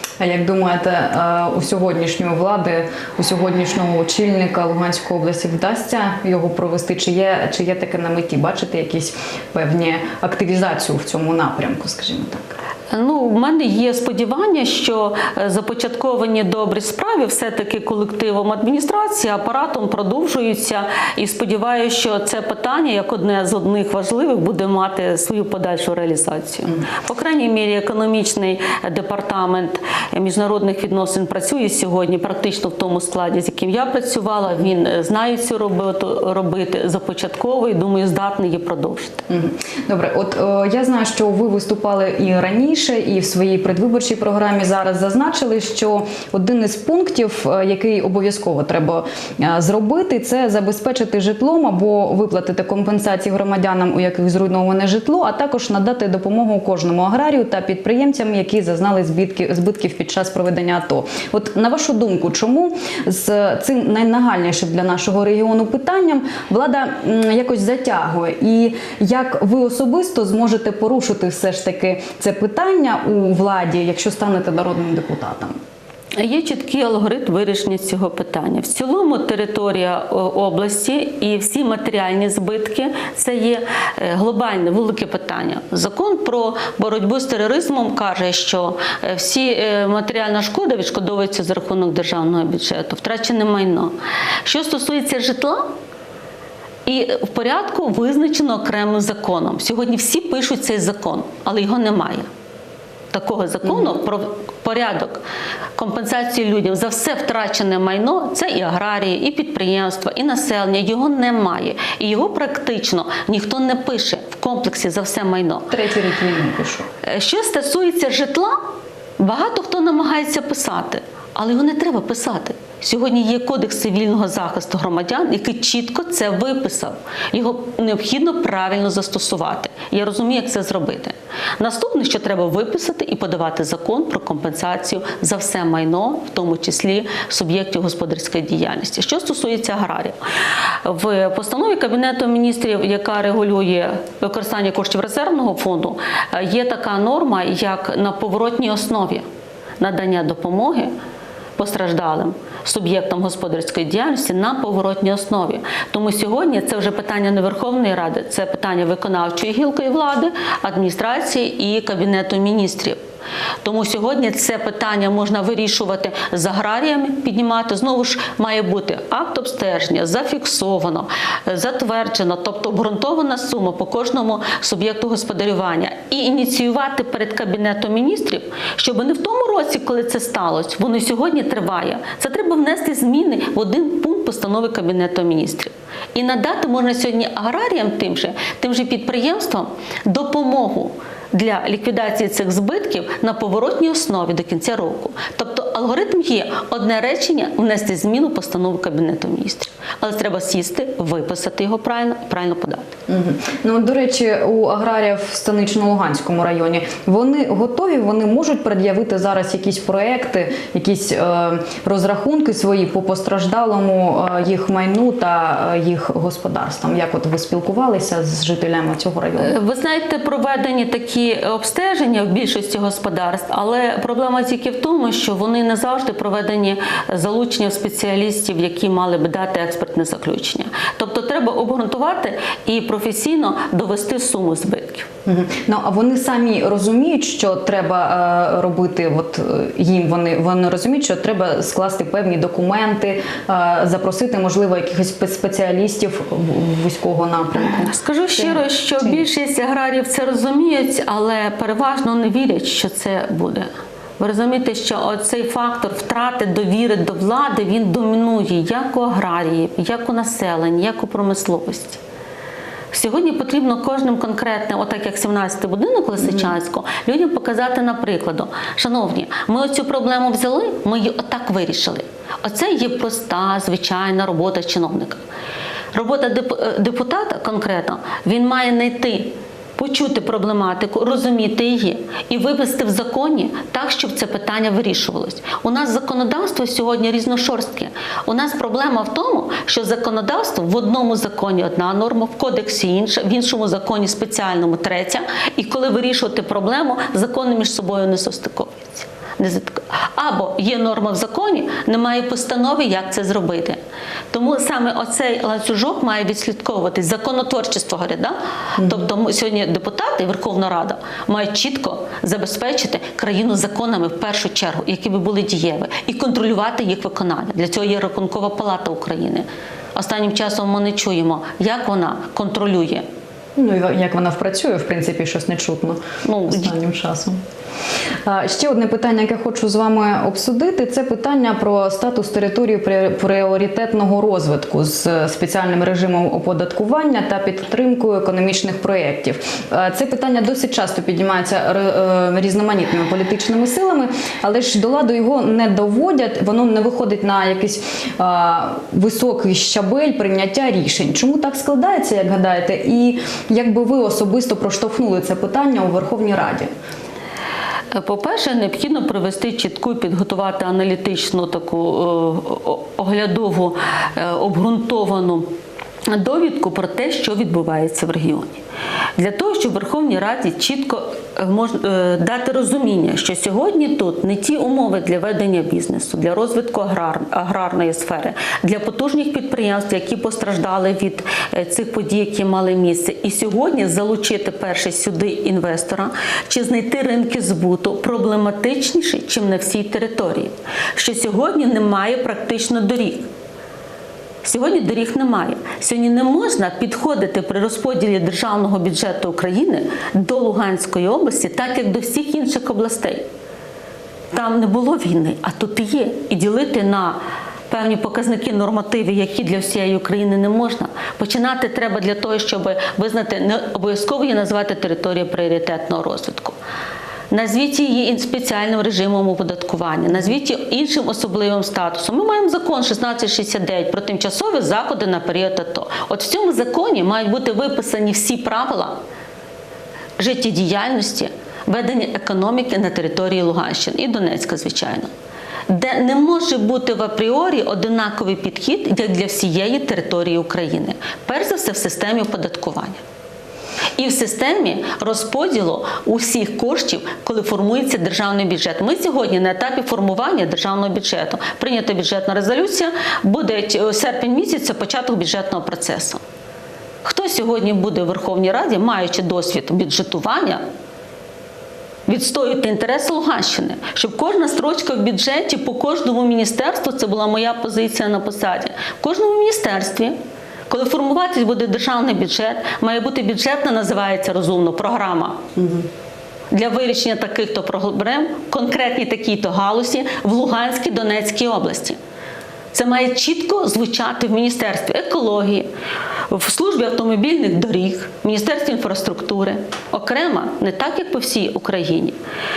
А як думаєте, е, у сьогоднішньої влади, у сьогоднішнього очільника Луганської області вдасться його провести? Чи є, чи є таке на меті? Бачите якісь певні активізацію в цьому напрямку, скажімо так? Ну, в мене є сподівання, що е, започатковані добрі справи все-таки колективом адміністрації, апаратом продовжуються. І сподіваюся, що це питання, як одне з одних важливих, буде мати свою подальшу реалізацію. По крайній мірі, економічний департамент міжнародних відносин працює сьогодні, практично в тому складі, з яким я працювала. Він е, знає цю роботу робити, започатковує, думаю, здатний її продовжити. Добре, от е, я знаю, що ви виступали і раніше, і в своїй предвиборчій програмі зараз зазначили, що один із пунктів, е, який обов'язково треба е, зробити, це забезпечити житлом або виплатити компенсації громадянам, у яких зруйноване житло, а також надати допомогу кожному аграрію та підприємцям, які зазнали збитки, збитків під час проведення АТО. От на вашу думку, чому з цим найнагальнішим для нашого регіону питанням влада якось затягує? І як ви особисто зможете порушити все ж таки це питання у владі, якщо станете народним депутатом? Є чіткий алгоритм вирішення цього питання. В цілому територія області і всі матеріальні збитки це є е, глобальне велике питання. Закон про боротьбу з тероризмом каже, що е, всі е, матеріальна шкода відшкодовується за рахунок державного бюджету, втрачене майно. Що стосується житла, і в порядку визначено окремим законом. Сьогодні всі пишуть цей закон, але його немає. Такого закону про порядок компенсації людям за все втрачене майно це і аграрії, і підприємства, і населення. Його немає. І його практично ніхто не пише в комплексі за все майно. Третій рік війни пишу. Е, Що стосується житла, багато хто намагається писати, але його не треба писати. Сьогодні є кодекс цивільного захисту громадян, який чітко це виписав. Його необхідно правильно застосувати. Я розумію, як це зробити. Наступне, що треба виписати і подавати закон про компенсацію за все майно, в тому числі суб'єктів господарської діяльності. Що стосується аграрів, в постанові Кабінету міністрів, яка регулює використання коштів резервного фонду, е, є така норма, як на поворотній основі надання допомоги постраждалим суб'єктом господарської діяльності на поворотній основі. Тому сьогодні це вже питання не Верховної Ради, це питання виконавчої гілки влади, адміністрації і кабінету міністрів. Тому сьогодні це питання можна вирішувати з аграріями, піднімати. Знову ж має бути акт обстеження, зафіксовано, затверджено, тобто обґрунтована сума по кожному суб'єкту господарювання, і ініціювати перед кабінетом міністрів, щоб не в тому році, коли це сталося, воно сьогодні триває. Це треба внести зміни в один пункт постанови кабінету міністрів. І надати можна сьогодні аграріям тим же, тим же підприємствам допомогу для ліквідації цих збитків на поворотній основі до кінця року. Тобто алгоритм є одне речення внести зміну постанову кабінету міністрів. Але треба сісти, виписати його правильно і правильно подати. Мгм. Ну до речі, у аграріїв в станично-луганському районі вони готові, вони можуть пред'явити зараз якісь проекти, якісь е, розрахунки свої по постраждалому е, їх майну та е, їх господарствам. Як от ви спілкувалися з жителями цього району? Ви знаєте, проведені такі обстеження в більшості господарств, але проблема тільки в тому, що вони не завжди проведені залученням спеціалістів, які мали б дати експертне заключення. Тобто треба обґрунтувати і професійно довести суму збитків. Ну а вони самі розуміють, що треба е, робити. От е, їм вони вони розуміють, що треба скласти певні документи, е, запросити, можливо, якихось спе- спеціалістів вузького напрямку. Скажу щиро, що більшість аграріїв це розуміють, але переважно не вірять, що це буде. Ви розумієте, що цей фактор втрати довіри до влади він домінує як у аграріїв, як у населення, як у промисловості. Сьогодні потрібно кожним конкретним, отак як 17-й будинок Лисичанського, людям показати на прикладу. Шановні, ми оцю проблему взяли, ми її отак вирішили. Оце є проста, звичайна робота чиновника. Робота е, депутата конкретно він має знайти. Почути проблематику, розуміти її і вивести в законі так, щоб це питання вирішувалось. У нас законодавство сьогодні різношорстке. У нас проблема в тому, що законодавство в одному законі одна норма, в кодексі інша, в іншому законі спеціальному третя. І коли вирішувати проблему, закони між собою не состиковуються. Не Або є норма в законі, немає постанови, як це зробити. Тому саме оцей ланцюжок має відслідковуватись законотворчество говорить, да? Тобто сьогодні депутати Верховна Рада мають чітко забезпечити країну законами в першу чергу, які би були дієві, і контролювати їх виконання. Для цього є Рахункова палата України. Останнім часом ми не чуємо, як вона контролює Ну і як вона впрацює, в принципі, щось не чутно Ну, останнім часом. Ще одне питання, яке хочу з вами обсудити, це питання про статус території пріоритетного розвитку з спеціальним режимом оподаткування та підтримкою економічних проєктів. Це питання досить часто піднімається е, різноманітними політичними силами, але ж до ладу його не доводять, воно не виходить на якийсь високий щабель прийняття рішень. Чому так складається, як гадаєте? І як би ви особисто проштовхнули це питання у Верховній Раді? По-перше, необхідно провести чітку підготувати аналітичну таку е, оглядову е, обґрунтовану довідку про те, що відбувається в регіоні. Для того, щоб Верховній Раді чітко е, е, дати розуміння, що сьогодні тут не ті умови для ведення бізнесу, для розвитку аграр, аграрної сфери, для потужних підприємств, які постраждали від е, цих подій, які мали місце, і сьогодні залучити перше сюди інвестора чи знайти ринки збуту проблематичніше, чим на всій території. Що сьогодні немає практично доріг. Сьогодні доріг немає. Сьогодні не можна підходити при розподілі державного бюджету України до Луганської області, так як до всіх інших областей. Там не було війни, а тут є. І ділити на певні показники нормативи, які для всієї України не можна. Починати треба для того, щоб визнати, не обов'язково її назвати територією пріоритетного розвитку. Назвіть її спеціальним режимом оподаткування, назвіть іншим особливим статусом. Ми маємо закон 1669 про тимчасові заходи на період АТО. От в цьому законі мають бути виписані всі правила життєдіяльності, ведення економіки на території Луганщини і Донецька, звичайно, де не може бути в апріорі одинаковий підхід як для всієї території України, перш за все в системі оподаткування. І в системі розподілу усіх коштів, коли формується державний бюджет. Ми сьогодні на етапі формування державного бюджету. Прийнята бюджетна резолюція, буде е, серпень місяць, це початок бюджетного процесу. Хто сьогодні буде в Верховній Раді, маючи досвід бюджетування, відстоювати інтереси Луганщини, щоб кожна строчка в бюджеті по кожному міністерству, це була моя позиція на посаді, в кожному міністерстві. Коли формуватись буде державний бюджет, має бути бюджетна, називається розумно, програма для вирішення таких то проблем, конкретні такі-то галузі в Луганській, Донецькій області. Це має чітко звучати в Міністерстві екології, в службі автомобільних доріг, в Міністерстві інфраструктури, окремо, не так, як по всій Україні.